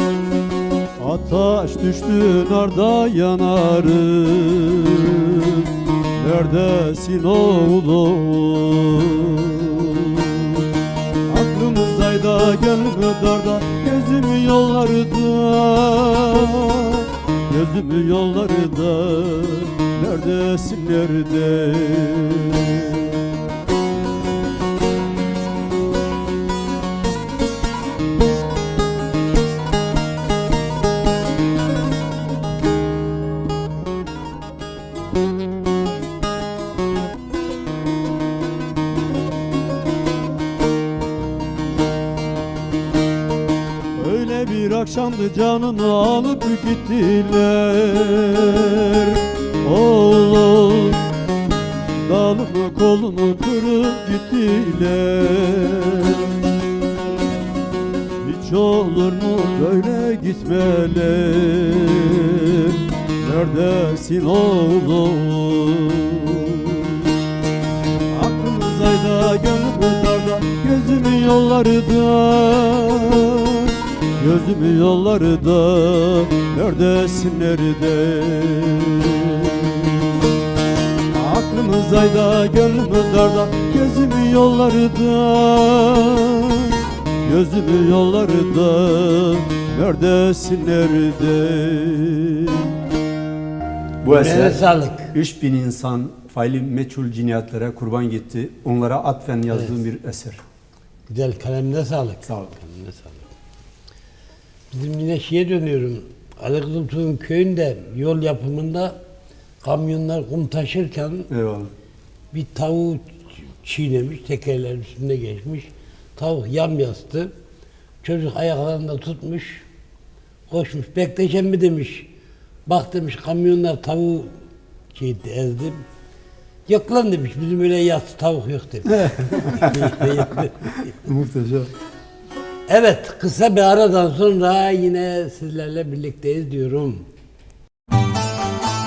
Ataş düştü narda yanarım Neredesin oğlum? Aklımızdaydı gönlümü darda Gözümü yollarda. Gözümü yollarda Neredesin nerede akşamdı canını alıp gittiler. Oğlum Dalımı kolunu kırıp gittiler. Hiç olur mu böyle gitmeler? Neredesin oğlum? Aklımızdaydı gönlümü darda Gözümü yollarda Gözümü yollarda Neredesin nerede Aklımızdaydı gönlümü darda Gözümü yollarda Gözümü yollarda Neredesin nerede Bu eser sağlık. 3000 insan faili meçhul cinayetlere kurban gitti. Onlara atfen yazdığım bir eser. Güzel. Kalemine sağlık. Sağ ol. Kalemine sağlık. Bizim yine şeye dönüyorum. Ali Kızıltuğ'un köyünde yol yapımında kamyonlar kum taşırken Eyvallah. bir tavuğu çiğnemiş, tekerler üstünde geçmiş. Tavuk yamyastı. Çocuk ayaklarında tutmuş, koşmuş. Bekleşen mi demiş. Bak demiş kamyonlar tavuğu şey ezdi. Yok lan demiş bizim öyle yatsı tavuk yok demiş. Muhteşem. Evet kısa bir aradan sonra yine sizlerle birlikteyiz diyorum.